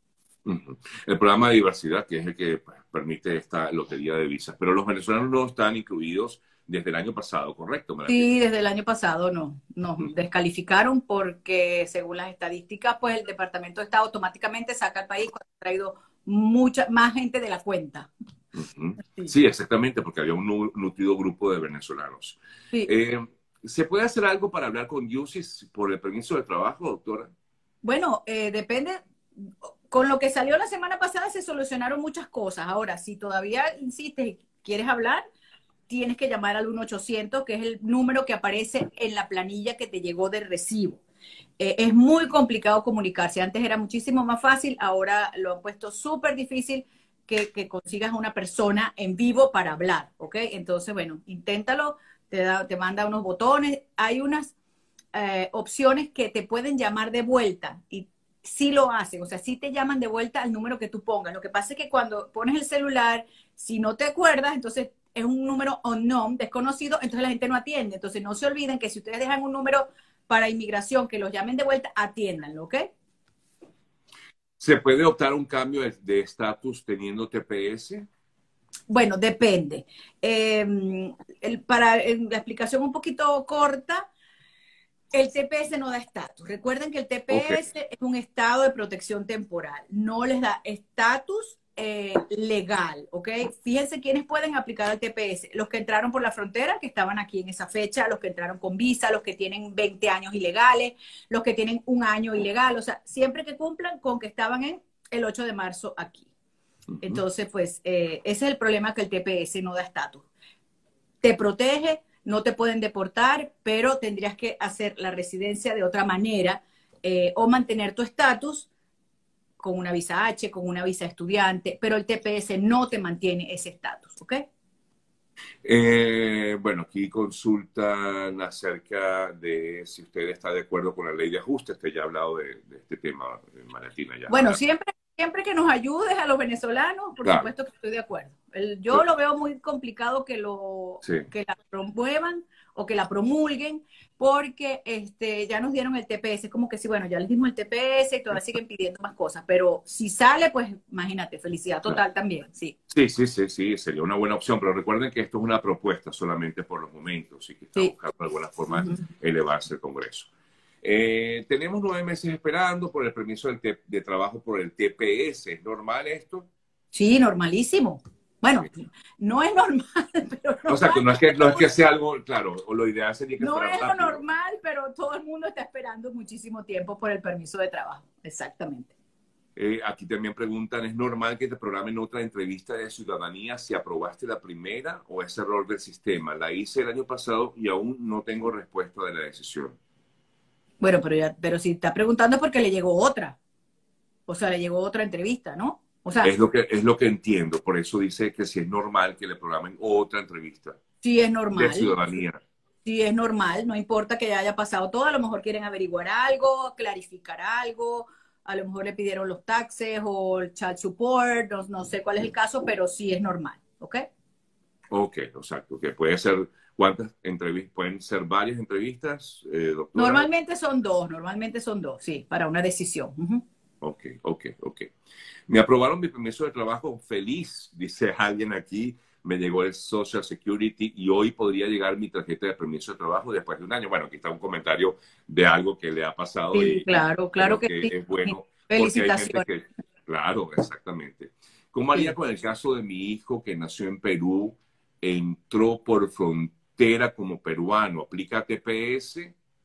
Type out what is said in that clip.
El programa de diversidad, que es el que pues, permite esta lotería de visas. Pero los venezolanos no están incluidos desde el año pasado, ¿correcto? Sí, desde el año pasado no. Nos descalificaron porque, según las estadísticas, pues el Departamento de Estado automáticamente saca al país cuando ha traído mucha más gente de la cuenta. Sí, exactamente, porque había un nutrido grupo de venezolanos. Eh, ¿Se puede hacer algo para hablar con Yusis por el permiso de trabajo, doctora? Bueno, eh, depende. Con lo que salió la semana pasada se solucionaron muchas cosas. Ahora, si todavía insistes y quieres hablar, tienes que llamar al 1-800, que es el número que aparece en la planilla que te llegó del recibo. Eh, es muy complicado comunicarse. Antes era muchísimo más fácil, ahora lo han puesto súper difícil que, que, consigas una persona en vivo para hablar, ¿ok? Entonces, bueno, inténtalo, te, da, te manda unos botones, hay unas eh, opciones que te pueden llamar de vuelta y sí lo hacen, o sea, sí te llaman de vuelta al número que tú pongas. Lo que pasa es que cuando pones el celular, si no te acuerdas, entonces es un número unknown, desconocido, entonces la gente no atiende. Entonces no se olviden que si ustedes dejan un número para inmigración que los llamen de vuelta, atiéndanlo, ¿ok? ¿Se puede optar un cambio de estatus teniendo TPS? Bueno, depende. Em, para la explicación un poquito corta, el TPS no da estatus. Recuerden que el TPS es un estado de protección temporal. No les da estatus eh, legal, ¿ok? Fíjense quiénes pueden aplicar al TPS. Los que entraron por la frontera, que estaban aquí en esa fecha, los que entraron con visa, los que tienen 20 años ilegales, los que tienen un año ilegal, o sea, siempre que cumplan con que estaban en el 8 de marzo aquí. Entonces, pues, eh, ese es el problema que el TPS no da estatus. Te protege, no te pueden deportar, pero tendrías que hacer la residencia de otra manera eh, o mantener tu estatus con una visa H, con una visa estudiante, pero el TPS no te mantiene ese estatus, ¿ok? Eh, bueno, aquí consultan acerca de si usted está de acuerdo con la ley de ajuste. Usted ya ha hablado de, este tema, Maratina. Ya. Bueno, siempre, siempre que nos ayudes a los venezolanos, por supuesto que estoy de acuerdo. yo lo veo muy complicado que, lo, que la promuevan o que la promulguen, porque este, ya nos dieron el TPS, como que sí, bueno, ya les dimos el TPS y todavía siguen pidiendo más cosas, pero si sale, pues imagínate, felicidad total también, sí. Sí, sí, sí, sí, sería una buena opción, pero recuerden que esto es una propuesta solamente por los momentos y que está buscando de alguna forma elevarse el Congreso. Eh, tenemos nueve meses esperando por el permiso de trabajo por el TPS. ¿Es normal esto? Sí, normalísimo. Bueno, no es normal, pero... o sea, que no es que, no es que sea algo, claro, o lo ideal sería que No es lo normal, pero todo el mundo está esperando muchísimo tiempo por el permiso de trabajo, exactamente. Eh, aquí también preguntan, ¿es normal que te programen otra entrevista de ciudadanía si aprobaste la primera o es error del sistema? La hice el año pasado y aún no tengo respuesta de la decisión. Bueno, pero, ya, pero si está preguntando es porque le llegó otra. O sea, le llegó otra entrevista, ¿no? Es, lo que, es lo que entiendo, por eso dice que si es normal que le programen otra entrevista. Sí, es normal. De ciudadanía. Sí, es normal, no importa que haya pasado todo, a lo mejor quieren averiguar algo, clarificar algo, a lo mejor le pidieron los taxes o el child support, no, sé cuál es el caso, pero sí es normal, ¿ok? Ok, exacto, que puede ser, ¿cuántas entrevistas? ¿Pueden ser varias entrevistas, eh? Normalmente son dos, normalmente son dos, sí, para una decisión. Ok, ok, ok. Me aprobaron mi permiso de trabajo feliz, dice alguien aquí. Me llegó el Social Security y hoy podría llegar mi tarjeta de permiso de trabajo después de un año. Bueno, aquí está un comentario de algo que le ha pasado. Sí, claro, claro que, sí. Es bueno. Felicitaciones. claro, exactamente. ¿Cómo haría con el caso de mi hijo que nació en Perú, entró por frontera como peruano? ¿Aplica TPS?